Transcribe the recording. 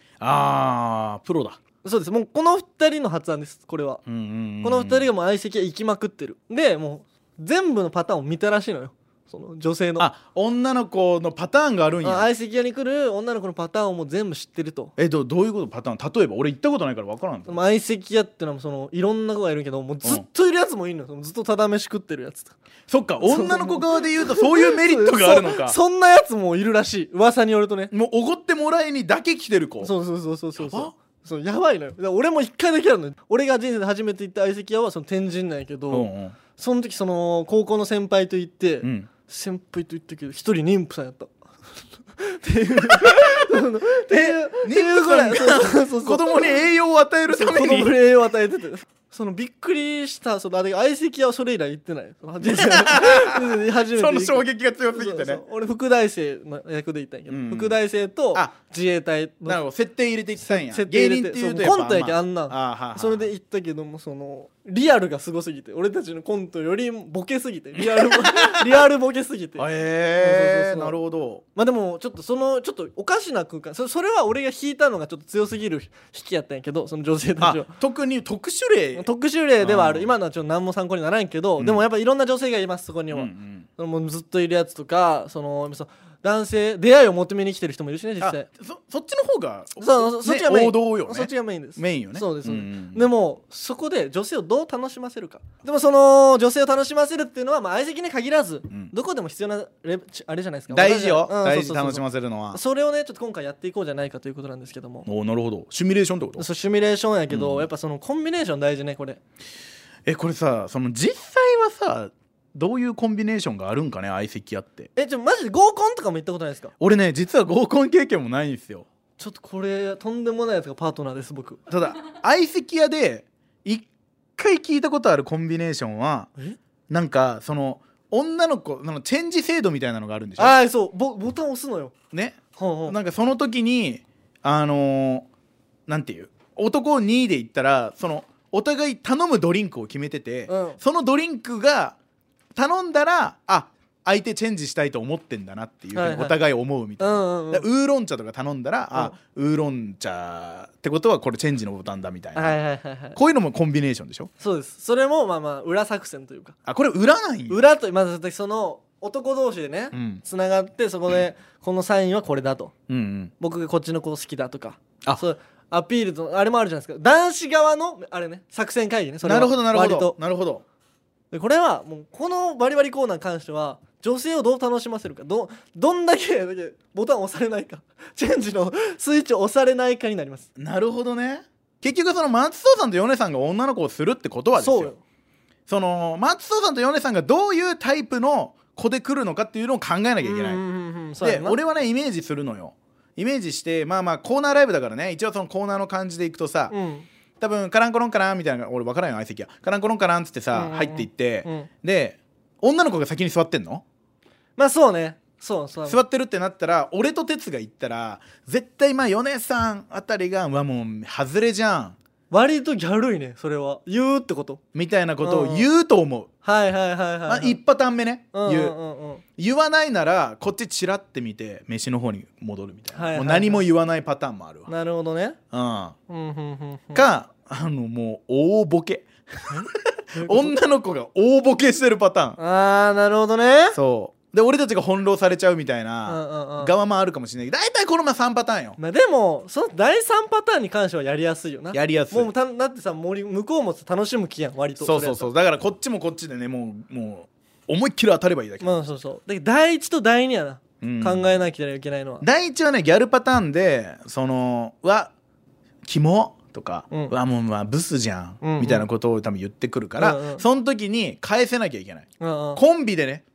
あープロだそうですもうこの2人の発案ですこれは、うんうんうん、この2人がもう相席へ行きまくってるでもう全部のパターンを見たらしいのよその女性のああ女の子のパターンがあるんや相席屋に来る女の子のパターンをもう全部知ってるとえどどういうことパターン例えば俺行ったことないから分からんでも相席屋ってのはそのいろんな子がいるけどもうずっといるやつもいるの、そのずっとただ飯食ってるやつとかそっか女の子側で言うとそういうメリットがあるのかそそんなやつもいるらしい噂によるとねもうおごってもらいにだけ来てる子そうそうそうそうそうやばそうやばいのよだから俺も一回だけあるのよ俺が人生で初めて行った相席屋はその天神なんやけど、うんうんその時その高校の先輩と行って、うん先輩と言ったけど一人妊婦さんやったっていうそのっていうっていうぐらい妊婦そうそうそうそう子供に栄養を与えるそたう子め供にに栄養を与えててそのびっくりしたそのあれ相席屋はそれ以来行ってないその人生の人 生で初めてその行く衝撃が強すぎそうてそねう俺副大生の役で行ったんやけど、うんうん副大生とあ自衛隊なのるほど設定入れていったんや設定芸入人れってていうとそうコントやけんあんなあんあはあはあそれで行ったけどもそのリアルがすごすぎて俺たちのコントよりボケすぎてリアル ボリアルボケすぎてそへうそうそうえそうなるほどまあでもちょっとそのちょっとおかしな空間そそれは俺が引いたのがちょっと強すぎる引きやったんやけどその女性たあちを。特に特殊例特殊例ではあるあー今のはちょっと何も参考にならんけど、うんでもやっぱいろんな女性がいますそこにうんは、うんそのもうずっといるやつとかそのその男性出会いを求めに来てる人もいるしね実あ際そそっちの方がそうそそっちがメイン王道よねそっちがメインですメインよねそうですそうです、んんでもそこで女性をどう楽しませるかでもその女性を楽しませるっていうのはまあ相席に限らず、んどこでも必要なレベちあれじゃないですか大事ようん大そうそ事うそう楽しませるのはそれをねちょっと今回やっていこうじゃないかということなんですけどもおーなるほどシミュレーションってことそうシミュレーションやけど、うんやっぱそのコンビネーション大事ねこれえこれさその実際はさどういうコンビネーションがあるんかね相席屋ってえちょマジで合コンとかも行ったことないですか俺ね実は合コン経験もないんですよちょっとこれとんでもないやつがパートナーです僕 ただ相席屋で一回聞いたことあるコンビネーションはえなんかその女の子そのチェンジ制度みたいなのがあるんでしょああそうボボタン押すのよねほんほんなんかその時にあのーなんていう男2位で言ったらそのお互い頼むドリンクを決めてて、うんそのドリンクが頼んだらあ相手チェンジしたいと思ってんだなっていうふうにはいはいお互い思うみたういな、んうんうんだからウーロン茶とか頼んだら、あウーロン茶ってことはこれチェンジのボタンだみたいな、はいはいはいはいこういうのもコンビネーションでしょそうですそれもまあまあ裏作戦というかあこれ裏なんや裏とまずその男同士でねうんつながってそこでこのサインはこれだとうんうん僕がこっちの子好きだとかあそうアピールとあれもあるじゃないですか男子側のあれね作戦会議ねそれなはるほどなるほ割どとなるほどでこれはもうこのバリバリコーナーに関しては女性をどう楽しませるかどどんだけだけボタン押されないか チェンジのスイッチを押されないかになりますなるほどね結局その松尾さんと米さんが女の子をするってことはですよそうよその松尾さんと米さんがどういうタイプの子で来るのかっていうのを考えなきゃいけない、うんうんうんうんそうやでな俺はねイメージするのよイメージしてまあまあコーナーライブだからね一応そのコーナーの感じでいくとさ、うん多分カランコロンカランみたいな俺分からんよ相席はカランコロンカランっつってさ、うん入っていって、うんで女の子が先に座ってんのまあそうねそうそう座ってるってなったら俺と哲が行ったら絶対まあ米さんあたりが「うわもう外れじゃん割とギャルいねそれは言うってこと」みたいなことを言うと思う、はいはいはいはい、まはあ、い、 1パターン目ね、うんうん言う、うんうん言わないならこっちチラって見て飯の方に戻るみたいな、はいはいはいもう何も言わないパターンもあるわ、なるほどねううんうんうんうんん、かあのもう大ボケ どういうこと女の子が大ボケしてるパターンああなるほどねそうで俺たちが翻弄されちゃうみたいうんうなんうん側もあるかもしれないけど大体このまま3パターンよまあでもその第3パターンに関してはやりやすいよなやりやすいもうただってさ森向こうも楽しむ気やん割とそうそうそううだからこっちもこっちでねもうもう思いっきり当たればいいだけ、まあそうそうだけど第1と第2やな、うん考えなきゃいけないのは第一はねギャルパターンでその「うわキモ」とか「うんうわもうまあブスじゃん」うんうんみたいなことを多分言ってくるから、うんうんその時に返せなきゃいけない、うんうんコンビでね